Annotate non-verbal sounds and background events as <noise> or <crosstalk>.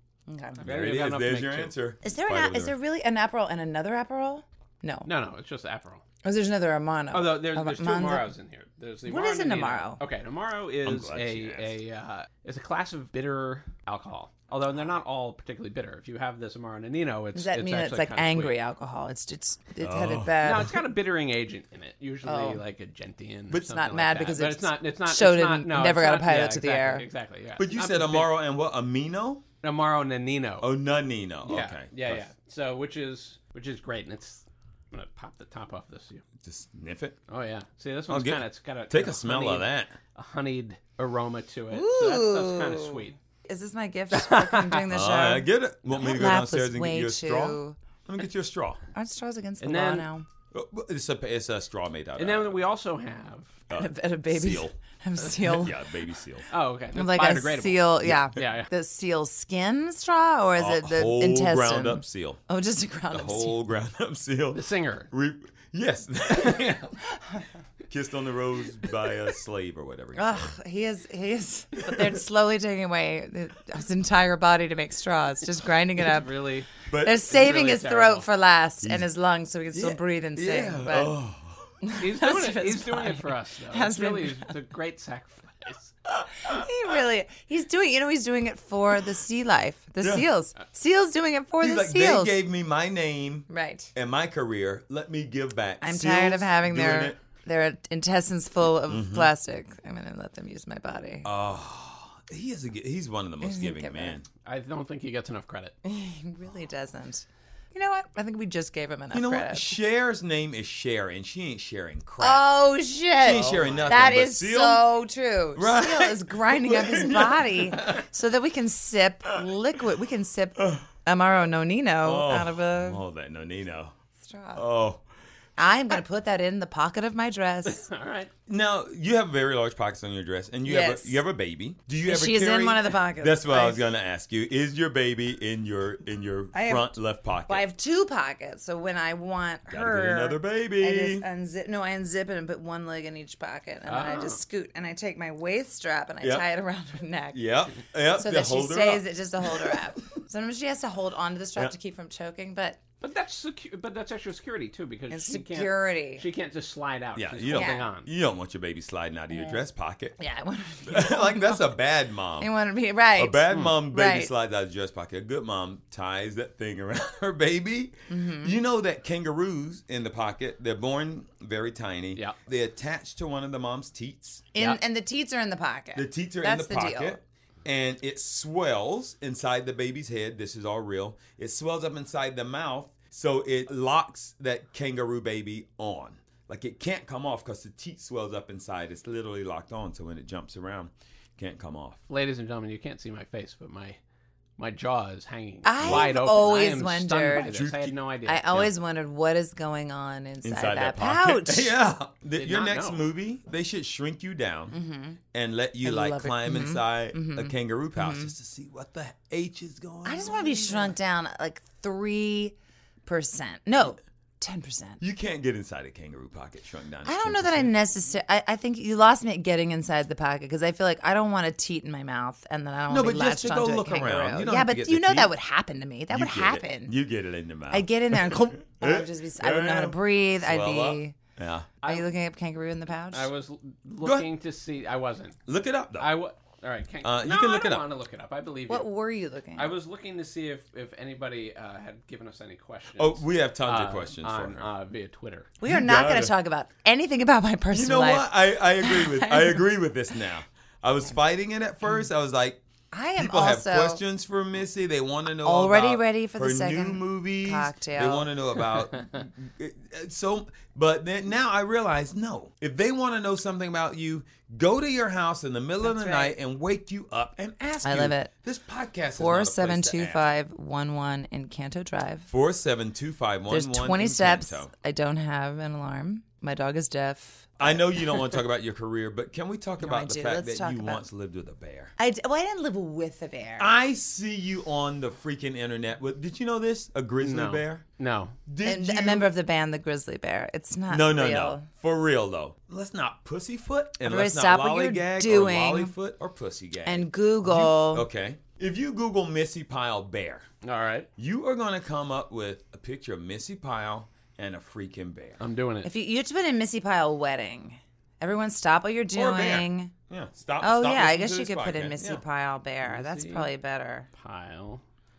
Okay. I There it think I've got is. enough to There's make your two. answer. Is there Fight an over is the- there really an aperol and another aperol? No. No, no, it's just Aperol. Oh, there's another Oh, Amano. Although there's, Ama- there's two Manza- Amaros in here. There's the What Amaro is an and the Amaro? Amaro. Okay, an Amaro I'm is glad she a a uh, is a class of bitter alcohol. Although they're not all particularly bitter. If you have this Amaro Nonino, it's Does that it's mean it's actually like kinda angry sweet. alcohol? It's it's it's Oh. headed No, bad. it's got a bittering agent in it. Usually Oh. like a gentian. But But it's it's not mad because but it's it's not. It's not. showed it's it not, and no, never it's got not- a pilot yeah, to the exactly, air. Exactly. Yeah. But you Not said big- Amaro and what? Amino? Amaro Nonino. Oh, Nonino. yeah, Okay. Yeah, yeah. So which is which is great, and it's. I'm gonna pop the top off this. You. Just sniff it. Oh yeah. See, this one's get- kind of. It's got a Take kinda a smell honeyed- of that. a honeyed aroma to it. So that's, that's kind of Ooh. sweet. Is this my gift for from <laughs> doing the All show? right, I get it. Want Oh, me to go Laugh downstairs Um, and was get way you a straw? too- Let me get you a straw. Aren't straws against the And law then- now? Uh, It's a, it's a straw made out And of then we also have. At a- <laughs> at a baby Uh, seal. I'm seal. <laughs> yeah, baby seal. Oh, okay. That's like a biodegradable. seal, yeah. Yeah, yeah. The seal skin straw, or is A it Uh, the whole intestine? ground up seal. Oh, just a ground The up seal. whole ground up seal. The singer. We, <laughs> yes. <laughs> Kissed on the rose by a slave or whatever. Ugh, he is, he is. But they're slowly taking away the- his entire body to make straws, just grinding it up. <laughs> Really. But They're saving really his terrible. throat for last and his lungs so he can still Yeah, breathe and sing. yeah. But Oh. He's That's doing it. just He's doing it for us. Though. Has It's really been- it's a great sacrifice. <laughs> he really, he's doing, you know, he's doing it for the sea life, the Yeah. seals. Seals doing it for He's the like, seals. they gave me my name right. and my career. Let me give back. I'm Seals tired of having doing their it. Mm-hmm. their intestines full of plastic. I'm going to let them use my body. Uh, He is a, g- he's one of the most He's a giving giver. men. <laughs> I don't think he gets enough credit. he really doesn't. You know what? I think we just gave him enough You know credit. what? Cher's name is Cher, and she ain't sharing crap. Oh shit! She ain't sharing nothing. That but is Seal, so true. Right. Seal is grinding up his <laughs> body so that we can sip liquid. We can sip Amaro Nonino Oh, out of a oh, that Nonino. straw. Oh. I'm gonna put that in the pocket of my <laughs> dress. All right. Now you have very large pockets on your dress, and you have Yes. a, you have a baby. Do you ever? She is in carry- one of the pockets. That's what I was I- gonna ask you. Is your baby in your in your I have- front left pocket? Well, I have two pockets, so when I want Gotta her, get another baby. I just unzip. No, I unzip it and put one leg in each pocket, and then I just scoot and I take my waist strap and I Ah. Yep. tie it around her neck. Yep, yep. So to that she hold her stays, up. it just to hold her <laughs> up. Sometimes she has to hold onto the strap Yeah. to keep from choking, but But that's secure. But that's extra security too, because It's she security. Can't, she can't just slide out. Yeah, She's you don't. holding Yeah. on. You don't want your baby sliding out of your dress pocket. yeah, I want her to be <laughs> like that's a bad mom. You want to be right. A bad mom baby Right. slides out of the dress pocket. A good mom ties that thing around <laughs> her baby. Mm-hmm. You know that kangaroos in the pocket, they're born very tiny. Yeah. They're attached to one of the mom's teats. in, Yeah. And the teats are in the pocket. The teats are That's in the, the pocket. deal. And it swells inside the baby's head. This is all real. It swells up inside the mouth. So it locks that kangaroo baby on. Like it can't come off because the teat swells up inside. It's literally locked on. So when it jumps around, it can't come off. Ladies and gentlemen, you can't see my face, but my my jaw is hanging I've wide open. always I am wondered- Stunned by this. I had no idea. I always wondered what is going on inside, inside that, that, pocket. pouch. <laughs> yeah. The- Did your not next know. movie, they should shrink you down and let you Mm-hmm. I like love it. climb Mhm. inside a kangaroo pouch just to see what the H is going. I just on want to be in shrunk down like 3%. No, 10%. there. You can't get inside a kangaroo pocket shrunk down. to I don't know that I 10%. necessarily. I, I think you lost me at getting inside the pocket because I feel like I don't want a teat in my mouth and then I don't No, want to be but just latched to go onto a look around. kangaroo. You don't yeah, have to but get you the know that teat. would happen to me. That You would get it. happen. You get it in the mouth. I'd get in there and <laughs> I would just be. I wouldn't know how to breathe. I'd Swell be. up. Yeah. Are you looking up kangaroo in the pouch? I was l- looking to see. I wasn't. Look it up though. I wa- All right. Can, Uh, you no, can I look it don't up. want to look it up. I believe what you. were you looking? I was looking to see if if anybody uh, had given us any questions. oh, we have tons uh, of questions on, for her. uh, via Twitter. we are not going gotta- to talk about anything about my personal You know what? life. I, I agree with <laughs> I agree with this now. I was fighting it at first. I was like, I am people have also questions for Missy. They want to know Already about ready for the her new second movies. cocktail. They want to know <laughs> about so. But then now I realize no. If they want to know something about you, go to your house in the middle of That's the night right. and wake you up and ask. I you. love it. This podcast four is not a seven place to two ask. five one one in Canto Drive. Four seven two five one There's one twenty in steps. Canto. I don't have an alarm. My dog is deaf. I know you don't want to talk about your career, but can we <laughs> talk I about the do. fact Let's that talk you about- once lived with a bear? I d- well, I didn't live with a bear. I see you on the freaking internet. With, did you know this? A grizzly No. bear? No. Did And you? a member of the band, the Grizzly Bear. It's not No, no, real. no. For real though. Let's not pussyfoot and Everybody let's stop not what you're lollygag doing. or lollyfoot or pussygag. And Google. okay. If you Google Missy Pyle bear, All right. you are gonna come up with a picture of Missy Pyle and a freaking bear. I'm doing it. If you you have to put in Missy Pyle wedding, everyone stop what you're Or a bear. doing. Yeah. Stop. Oh stop yeah, I listening guess to you this could put in podcast. Missy Yeah. Pile Bear. That's Missy. probably better. Pile